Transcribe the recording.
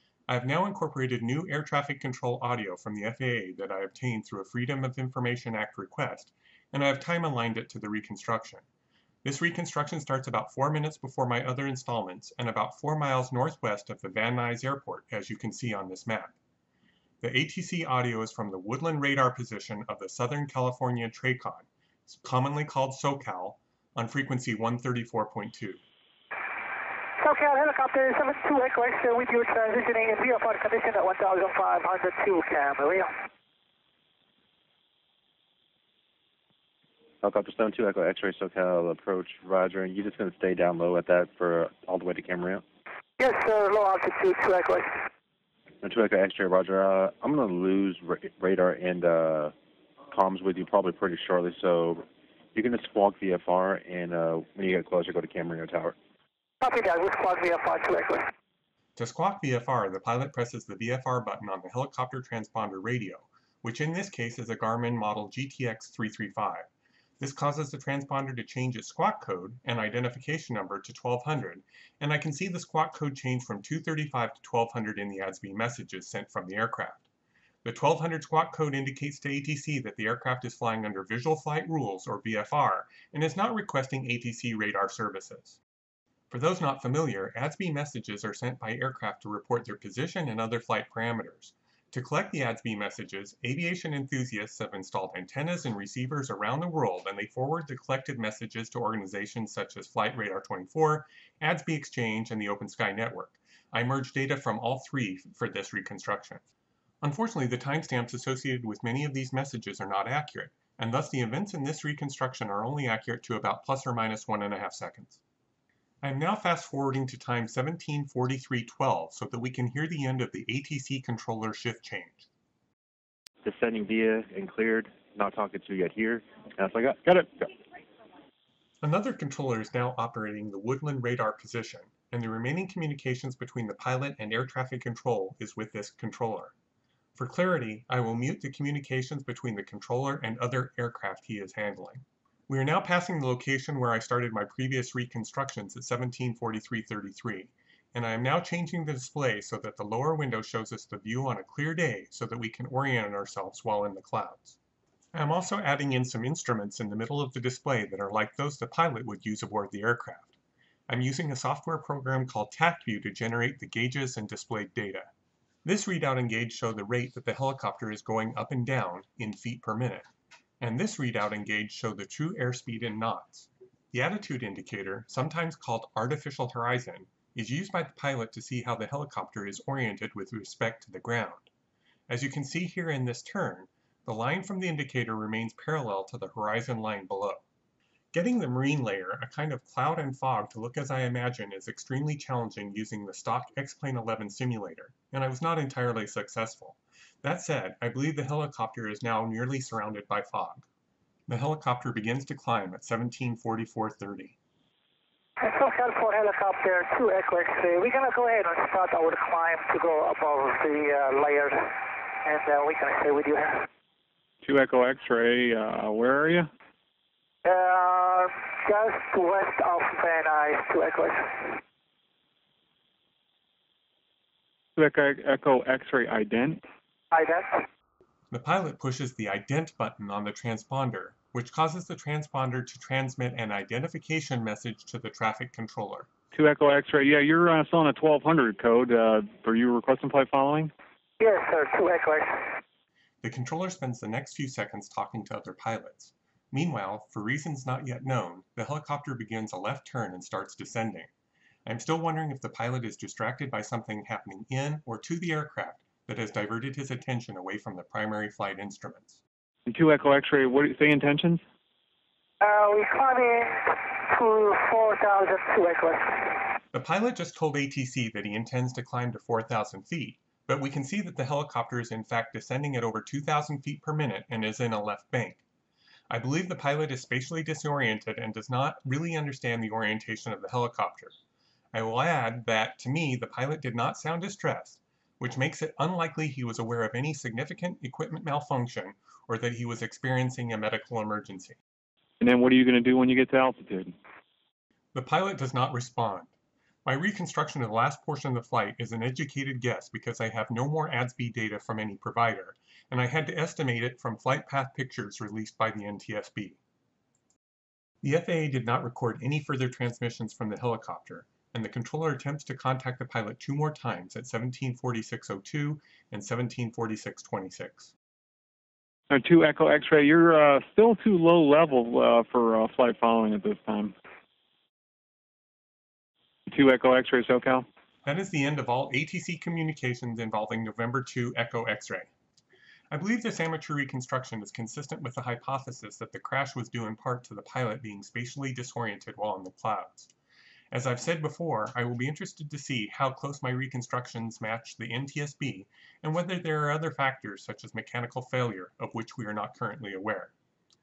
I have now incorporated new air traffic control audio from the FAA that I obtained through a Freedom of Information Act request, and I have time aligned it to the reconstruction. This reconstruction starts about four minutes before my other installments and about four miles northwest of the Van Nuys Airport, as you can see on this map. The ATC audio is from the Woodland radar position of the Southern California TRACON, commonly called SoCal, on frequency 134.2. SoCal helicopter 72 Echo X-ray with you transitioning in VFR condition at 1,502 Camarillo. Helicopter 72 Echo X-ray SoCal approach, roger. And you just going to stay down low at that for all the way to Camarillo? Yes, sir. Low altitude, 2 Echo X-ray. Two Echo X-ray, Roger. Uh, I'm going to lose ra- radar and uh, comms with you probably pretty shortly, so you're going to squawk VFR, and uh, when you get closer, go to Camarillo Tower. Copy that. We'll squawk VFR 2 Echo To squawk VFR, the pilot presses the VFR button on the helicopter transponder radio, which in this case is a Garmin model GTX 335. This causes the transponder to change its squawk code and identification number to 1200, and I can see the squawk code change from 235 to 1200 in the ADS-B messages sent from the aircraft. The 1200 squawk code indicates to ATC that the aircraft is flying under Visual Flight Rules, or VFR, and is not requesting ATC radar services. For those not familiar, ADS-B messages are sent by aircraft to report their position and other flight parameters. To collect the ADS-B messages, aviation enthusiasts have installed antennas and receivers around the world and they forward the collected messages to organizations such as Flight Radar 24, ADS-B Exchange, and the Open Sky Network. I merged data from all three for this reconstruction. Unfortunately, the timestamps associated with many of these messages are not accurate, and thus the events in this reconstruction are only accurate to about plus or minus one and a half seconds. I am now fast forwarding to time 1743.12 so that we can hear the end of the ATC controller shift change. Descending via and cleared, not talking to you yet here. That's I got. Got it. Go. Another controller is now operating the Woodland radar position, and the remaining communications between the pilot and air traffic control is with this controller. For clarity, I will mute the communications between the controller and other aircraft he is handling. We are now passing the location where I started my previous reconstructions at 1743.33, and I am now changing the display so that the lower window shows us the view on a clear day so that we can orient ourselves while in the clouds. I am also adding in some instruments in the middle of the display that are like those the pilot would use aboard the aircraft. I'm using a software program called Tacview to generate the gauges and displayed data. This readout and gauge show the rate that the helicopter is going up and down in feet per minute and this readout and gauge show the true airspeed in knots. The attitude indicator, sometimes called artificial horizon, is used by the pilot to see how the helicopter is oriented with respect to the ground. As you can see here in this turn, the line from the indicator remains parallel to the horizon line below. Getting the marine layer, a kind of cloud and fog, to look as I imagine is extremely challenging using the stock X-Plane 11 simulator, and I was not entirely successful. That said, I believe the helicopter is now nearly surrounded by fog. The helicopter begins to climb at 1744.30. SoCal 4 helicopter 2 Echo X-ray. We're going to go ahead and start our climb to go above the uh, layers, and uh, we're going to stay with you. Two Echo X-ray. Uh, where are you? Uh, just west of Van Nuys, 2 Echo X-ray. Two Echo, Echo X-ray ident. Ident. The pilot pushes the ident button on the transponder, which causes the transponder to transmit an identification message to the traffic controller. Two Echo X-ray. Yeah, you're uh, still on a 1200 code. Uh, are you requesting flight following? Yes, sir, 2 Echo X-ray. The controller spends the next few seconds talking to other pilots. Meanwhile, for reasons not yet known, the helicopter begins a left turn and starts descending. I'm still wondering if the pilot is distracted by something happening in or to the aircraft that has diverted his attention away from the primary flight instruments. And two Echo X-ray. What do you say intentions? Uh, we're climbing to 4,002 Echo The pilot just told ATC that he intends to climb to 4,000 feet, but we can see that the helicopter is in fact descending at over 2,000 feet per minute and is in a left bank. I believe the pilot is spatially disoriented and does not really understand the orientation of the helicopter. I will add that, to me, the pilot did not sound distressed, which makes it unlikely he was aware of any significant equipment malfunction or that he was experiencing a medical emergency. And then what are you going to do when you get to altitude? The pilot does not respond. My reconstruction of the last portion of the flight is an educated guess because I have no more ADS-B data from any provider, and I had to estimate it from flight path pictures released by the NTSB. The FAA did not record any further transmissions from the helicopter, and the controller attempts to contact the pilot two more times at 174602 and 174626. Uh, two Echo X-ray. You're uh, still too low level uh, for uh, flight following at this time. Two Echo X-ray SoCal. That is the end of all ATC communications involving November 2 Echo X-ray. I believe this amateur reconstruction is consistent with the hypothesis that the crash was due in part to the pilot being spatially disoriented while in the clouds. As I've said before, I will be interested to see how close my reconstructions match the NTSB and whether there are other factors such as mechanical failure of which we are not currently aware.